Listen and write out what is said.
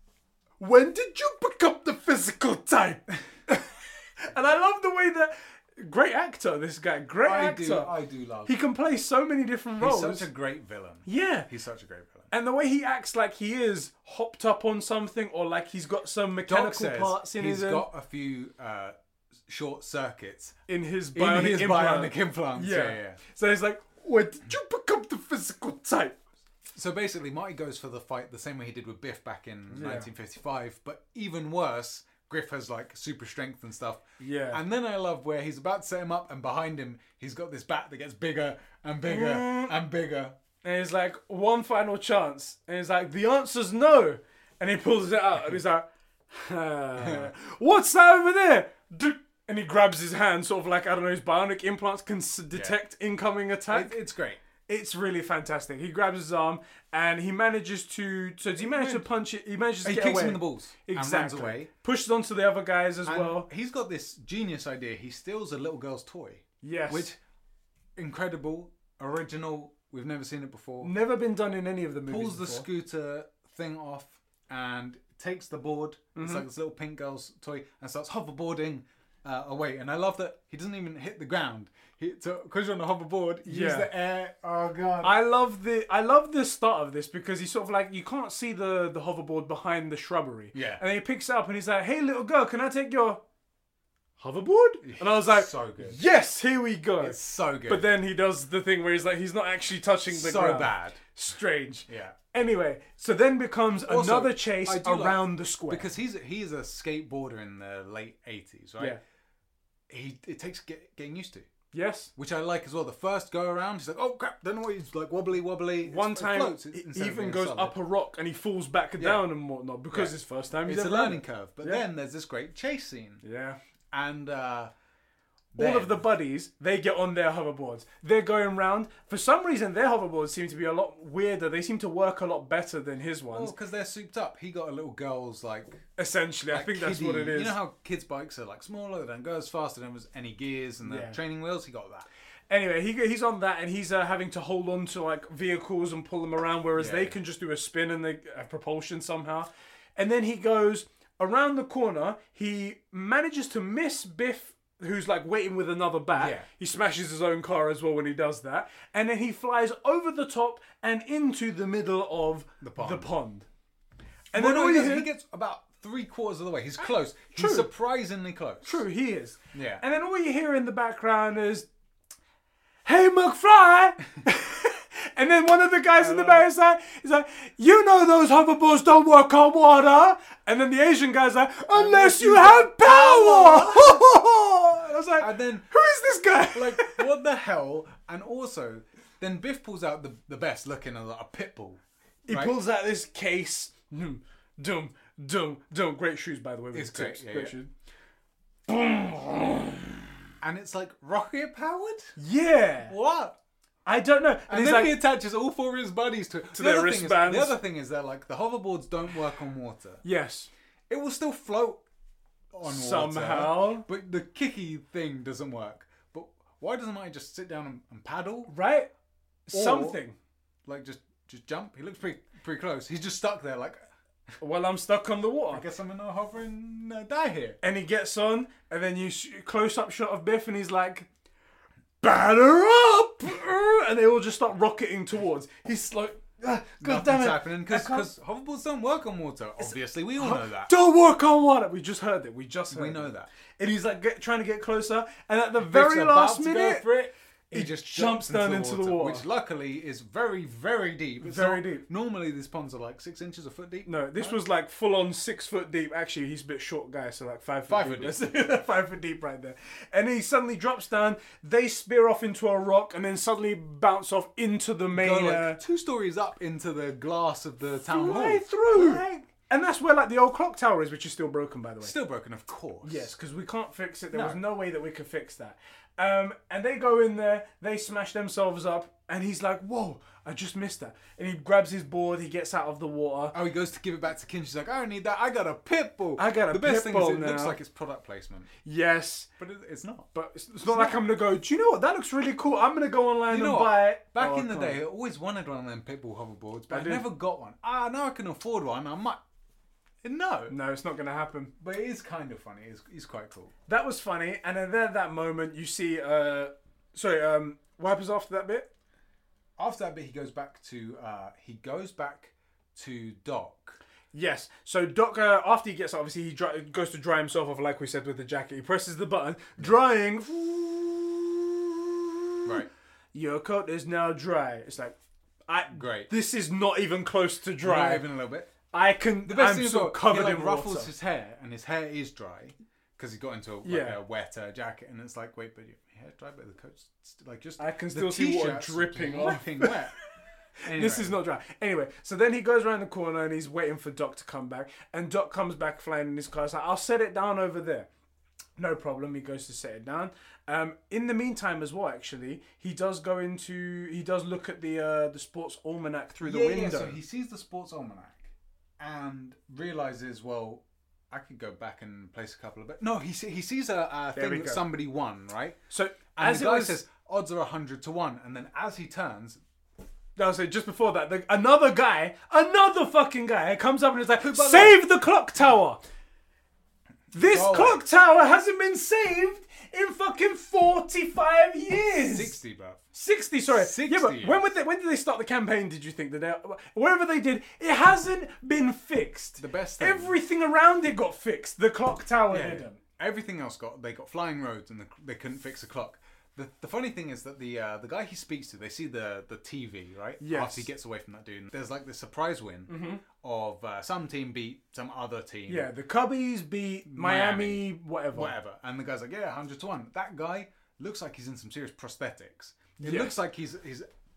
when did you pick up the physical type? and I love the way that, great actor, this guy, great Yeah. I actor. do. I do love. He can play so many different he's roles. such a great villain. yeah. He's such a great villain. And the way he acts like he is hopped up on something or like he's got some Doc mechanical says parts in he's his got a few uh, short circuits in his in bionic his implant. bionic implants. Yeah. yeah. yeah, So he's like, where did you pick up the physical type? So basically, Marty goes for the fight the same way he did with Biff back in 1955, but even worse. Griff has like super strength and stuff. Yeah. And then I love where he's about to set him up, and behind him, he's got this bat that gets bigger and bigger Mm. and bigger. And he's like, one final chance. And he's like, the answer's no. And he pulls it out and he's like, "Huh. what's that over there? Dr- And he grabs his hand, sort of like, I don't know, his bionic implants can s- detect incoming attack. It- it's great. It's really fantastic. He grabs his arm and he manages to. So does he manage to punch it? He manages to He get kicks away. him in the balls Exactly. and runs away. Pushes onto the other guys as And well. he's got this genius idea. He steals a little girl's toy. Yes. Which incredible, original. We've never seen it before. never been done in any of the movies. Pulls the before. scooter thing off and takes the board. It's like this little pink girl's toy and starts hoverboarding uh, away. And I love that he doesn't even hit the ground. Because you're on a hoverboard, you use Yeah. the air. Oh god. I love the I love the start of this because he's sort of like you can't see the the hoverboard behind the shrubbery. Yeah. And then he picks it up and he's like, "Hey, little girl, can I take your hoverboard?" And I was like, So good. Yes, here we go." It's so good. but then he does the thing where he's like, he's not actually touching the so ground. bad. Strange. Yeah. Anyway, so then becomes Also, another chase I do like- around the square. Because he's he's a skateboarder in the late 80s, right? yeah. He it takes get, getting used to. Yes. which I like as well. The first go around, he's like, "Oh crap!" Don't know what he's like wobbly wobbly. It's- One it time, floats it instead of even being goes solid. up a rock and he falls back down and whatnot because Yeah. it's first time. He's It's a ever done learning it. curve, but Yeah. then there's this great chase scene, Yeah. and uh, all of the buddies, they get on their hoverboards. They're going round. For some reason, their hoverboards seem to be a lot weirder. They seem to work a lot better than his ones. because they're souped up. He got a little girl's like. Essentially, I think that's what it kiddie- is. You know how kids' bikes are like smaller, they don't go as fast, they don't have any gears, and the Yeah. training wheels. He got that. anyway, he, he's on that and he's uh, having to hold on to like vehicles and pull them around, whereas Yeah, they yeah. can just do a spin and they have propulsion somehow. And then he goes around the corner. He manages to miss Biff, who's like waiting with another bat. Yeah. He smashes his own car as well when he does that. And then he flies over the top and into the middle of the pond. And then Well, no, all he, you doesn't. hear, he gets about three quarters of the way. He's close. Ah, true. He's surprisingly close. True, he is. Yeah. And then all you hear in the background is, "Hey McFly," and then one of the guys in the back is like, "He's like, you know those hoverboards don't work on water," and then the Asian guy's like, "Unless you have power." I was like, And then- "Who is this guy?" Like what the hell? And also, then Biff pulls out the, the best looking like a pit bull. he right? pulls out this case. Hmm. Dum dum dum. Great shoes, by the way. with It's the great, tips. yeah, yeah. shoes. and it's like rocket powered. Yeah. What? I don't know. And, And he's then like, he attaches all four of his buddies to, to their other thing is- wristbands. the other thing is that like the hoverboards don't work on water. yes. It will still float on water Somehow. but the kicky thing doesn't work. But why doesn't I just sit down and, and paddle? Right. Something. Like just just jump. He looks pretty pretty close. He's just stuck there. Like Well, I'm stuck on the water. I guess I'm gonna hover and uh, die here. and he gets on, and then you sh- close up shot of Biff, and he's like, "Batter up!" and they all just start rocketing towards. He's like, "Ah, "God damn Nothing's it!" happening I can't- because hoverboards don't work on water. Obviously, we all know that. Don't work on water. We just heard it. We just heard We know it. that. And he's like get, trying to get closer, and at the Biff's very about last to go minute, for it, He, he just jumps down into the water. which luckily is very, very deep. It's Very not- deep. Normally, these ponds are like six inches a foot deep. no, this was like full on six foot deep. Actually, he's a bit short guy, so like five foot Five deep. foot That's- five foot deep right there. And he suddenly drops down. They spear off into a rock, and then suddenly bounce off into the main. Go, uh, like two stories up into the glass of the town Fly hall. through. And that's where like the old clock tower is, which is still broken, by the way. Still broken, of course. yes, because we can't fix it. There No. was no way that we could fix that. Um, and they go in there, they smash themselves up, and he's like, "Whoa, I just missed that!" And he grabs his board, he gets out of the water. Oh, he goes to give it back to Kin. She's like, I don't need that. I got a pit bull. I got a The best pit thing is bull it looks now. like it's product placement, Yes, but it, it's not. but it's, it's not like I'm gonna go. Do you know what? That looks really cool. I'm gonna go online You know and what? buy it. Back Oh, I in the can't. day, I always wanted one of them pit bull hoverboards, but I, did. never got one. Ah, now I can afford one. I might. No, No, it's not gonna happen. but it is kind of funny. It's, it's quite cool. That was funny, and then at that moment, you see. Uh, sorry, um, wipers after that bit. After that bit, he goes back to uh, he goes back to Doc. Yes. So Doc, uh, after he gets out, obviously he dry, goes to dry himself off, like we said with the jacket. He presses the button, drying. Right. Your coat is now dry. It's like, I. Great. This is not even close to dry. Not even a little bit. I can. The best I'm thing is still what, covered he, like, in ruffles water. his hair, and his hair is dry because he got into a, like, Yeah. a wetter jacket, and it's like, wait, but your hair's dry, but the coat's st- like just. I can the still see water t-shirt's dripping off. dripping wet. Anyway, This is not dry. Anyway, so then he goes around the corner and he's waiting for Doc to come back. And Doc comes back flying in his car. He's like, I'll set it down over there. No problem. He goes to set it down. Um, in the meantime, as well, actually, he does go into he does look at the uh, the sports almanac through the yeah, window. Yeah, so he sees the sports almanac and realizes, well, I could go back and place a couple of. But no, he see, he sees a, a we thing that go. somebody won, right? So And as the it guy was, says odds are hundred to one, and then as he turns, no, so just before that, the, another guy, another fucking guy, comes up and is like, by the "Save the clock tower." This Oh. clock tower hasn't been saved in fucking forty-five years. sixty, bruv. 60 sorry 60 yeah but years. when would they, when did they start the campaign did you think that they wherever they did it hasn't been fixed The best thing. everything around it got fixed the clock tower Yeah, didn't Everything else got they got flying roads and the, they couldn't fix a clock. The, the funny thing is that the uh, the guy he speaks to, they see the the TV right. Yes. Mm-hmm. After he gets away from that dude, there's like the surprise win of uh, some team beat some other team. yeah the cubbies beat miami, whatever Whatever. And the guy's like, yeah, hundred to one. That guy looks like he's in some serious prosthetics. It Yeah. looks like he's he's